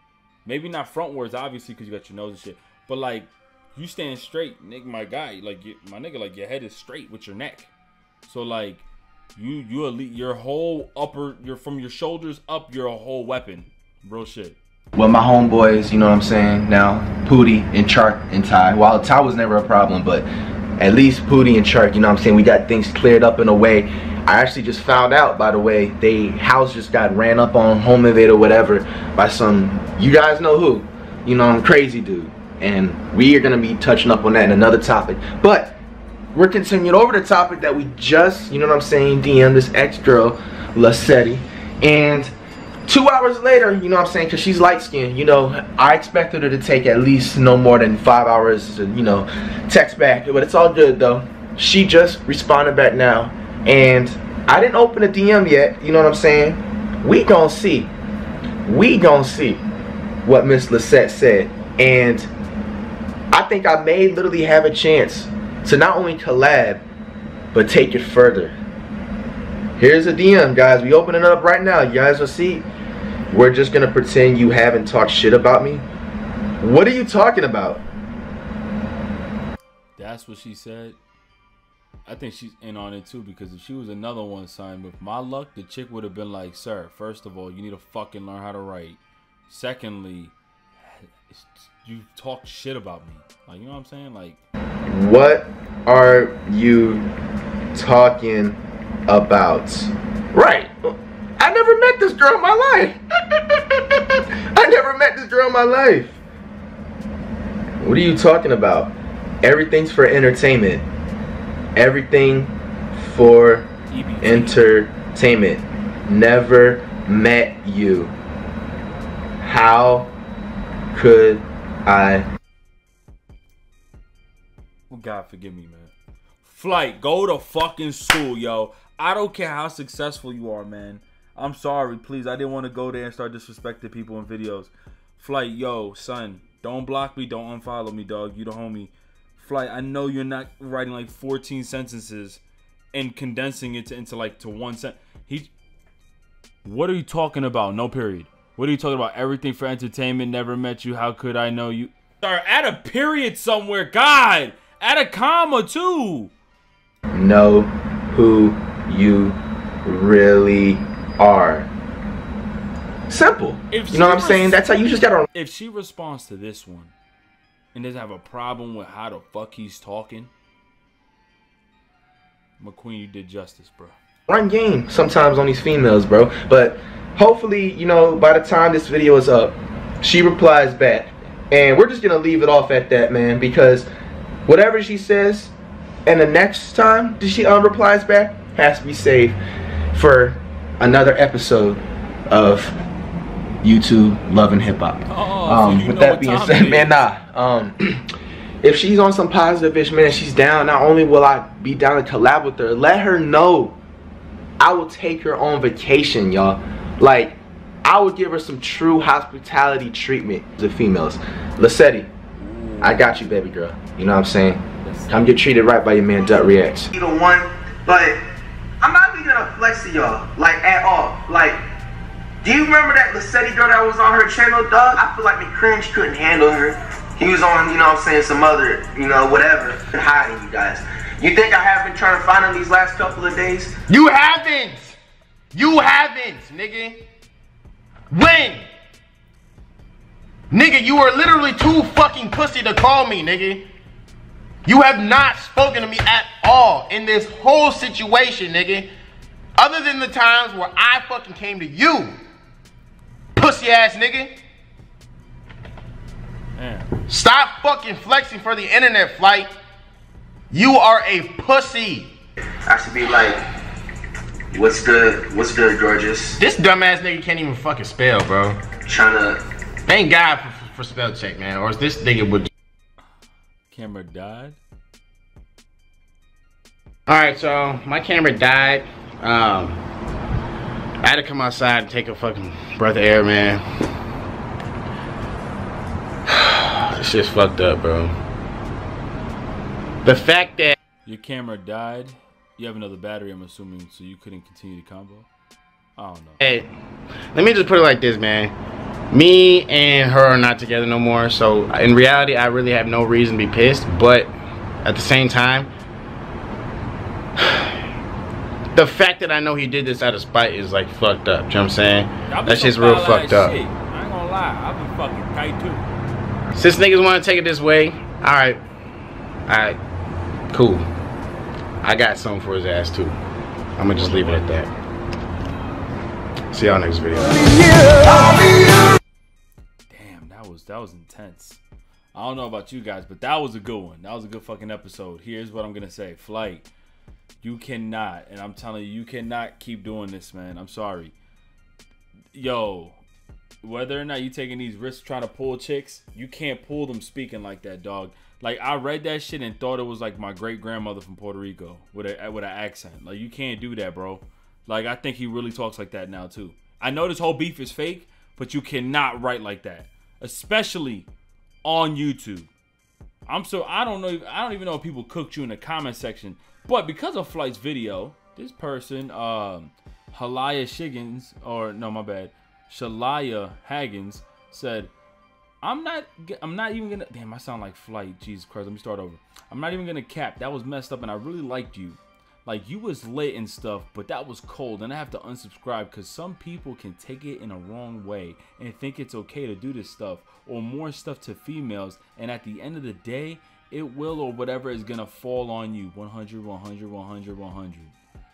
Maybe not frontwards, obviously, because you got your nose and shit. But like you stand straight, nigga, my guy. Like you, my nigga, like your head is straight with your neck. So like you you elite your whole upper you're from your shoulders up you're a whole weapon. Real shit. Well, my homeboys, you know what I'm saying? Now, Pootie and Chark and Ty. While Ty was never a problem, but at least Pootie and Chark, you know what I'm saying? We got things cleared up in a way. I actually just found out, by the way, they house just got ran up on home invader whatever by some you guys know who. You know, I'm crazy dude. And we are gonna be touching up on that in another topic. But we're continuing over the topic that we just, you know what I'm saying, DM this ex-girl, Lassetti. And two hours later, you know what I'm saying, because she's light skinned, you know, I expected her to take at least no more than five hours to, you know, text back. But it's all good though. She just responded back now. And I didn't open a DM yet, you know what I'm saying? We gon' see. We gon' see what Miss Lisette said. And I think I may literally have a chance to not only collab, but take it further. Here's a DM, guys. We opening it up right now. You guys will see. We're just gonna pretend you haven't talked shit about me. What are you talking about? That's what she said. I think she's in on it too because if she was another one signed with my luck, the chick would have been like, "Sir, first of all, you need to fucking learn how to write. Secondly, you talk shit about me. Like, you know what I'm saying? Like, What are you talking about? Right. I never met this girl in my life. I never met this girl in my life. What are you talking about? Everything's for entertainment. Everything for entertainment. Never met you. How could I? God forgive me, man. Flight, go to fucking school, yo. I don't care how successful you are, man. I'm sorry, please. I didn't want to go there and start disrespecting people in videos. Flight, yo, son, don't block me, don't unfollow me, dog. You the homie. Flight, I know you're not writing like 14 sentences and condensing it to, into like to one sentence. He, what are you talking about? No period. What are you talking about? Everything for entertainment. Never met you. How could I know you? Sorry, add a period somewhere. God, add a comma too. know who you really are. Simple. If you know what I'm saying? That's how you just gotta. If she responds to this one and doesn't have a problem with how the fuck he's talking, McQueen, you did justice, bro. Run game sometimes on these females, bro. But hopefully, you know, by the time this video is up, she replies back. And we're just gonna leave it off at that, man, because whatever she says, and the next time that she unreplies back has to be saved for another episode of YouTube Love and Hip Hop. Oh, um, so with that being said, man, nah. Um, if she's on some positive ish, man, she's down. Not only will I be down to collab with her, let her know I will take her on vacation, y'all. Like, I would give her some true hospitality treatment to females. Lacetti, I got you, baby girl. You know what I'm saying? Come get treated right by your man Dut Reacts. The one, but I'm not even gonna flex to y'all, like at all. Like, do you remember that Lacetti girl that was on her channel, dog? I feel like McCringe couldn't handle her. He was on, you know what I'm saying, some other, you know, whatever, hiding you guys. You think I have been trying to find him these last couple of days? You haven't. You haven't, nigga. When? Nigga, you are literally too fucking pussy to call me, nigga. You have not spoken to me at all in this whole situation, nigga. Other than the times where I fucking came to you. Pussy ass nigga. Man, Stop fucking flexing for the internet flight. You are a pussy. I should be like, what's good, what's good, Gorgeous? This dumbass nigga can't even fucking spell, bro. Trying to Thank God for, for spell check, man. Or is this nigga would. Camera died. All right, so my camera died. Um, I had to come outside and take a fucking breath of air, man. this shit's fucked up, bro. The fact that Your camera died. You have another battery, I'm assuming, so you couldn't continue the combo. I don't know. Hey, let me just put it like this, man. Me and her are not together no more. So in reality, I really have no reason to be pissed. But at the same time, the fact that I know he did this out of spite is like fucked up. You know what I'm saying? That shit's real fucked up. Shit. I ain't gonna lie, I've been fucking tight too. Since niggas want to take it this way, all right, all right, cool. I got something for his ass too. I'm gonna just leave it at that. See y'all next video. Damn, that was that was intense. I don't know about you guys, but that was a good one. That was a good fucking episode. Here's what I'm gonna say, Flight. You cannot, and I'm telling you, you cannot keep doing this, man. I'm sorry. Yo, whether or not you taking these risks trying to pull chicks, you can't pull them speaking like that, dog. Like I read that shit and thought it was like my great grandmother from Puerto Rico with a with an accent. Like you can't do that, bro. Like I think he really talks like that now too. I know this whole beef is fake, but you cannot write like that, especially on YouTube. I'm so I don't know I don't even know if people cooked you in the comment section, but because of Flight's video, this person, um, Halaya Shiggins, or no, my bad, Shalaya Haggins said, "I'm not, I'm not even gonna. Damn, I sound like Flight. Jesus Christ, let me start over. I'm not even gonna cap. That was messed up, and I really liked you. Like you was lit and stuff, but that was cold, and I have to unsubscribe because some people can take it in a wrong way and think it's okay to do this stuff or more stuff to females, and at the end of the day, it will or whatever is gonna fall on you. 100, 100, 100, 100.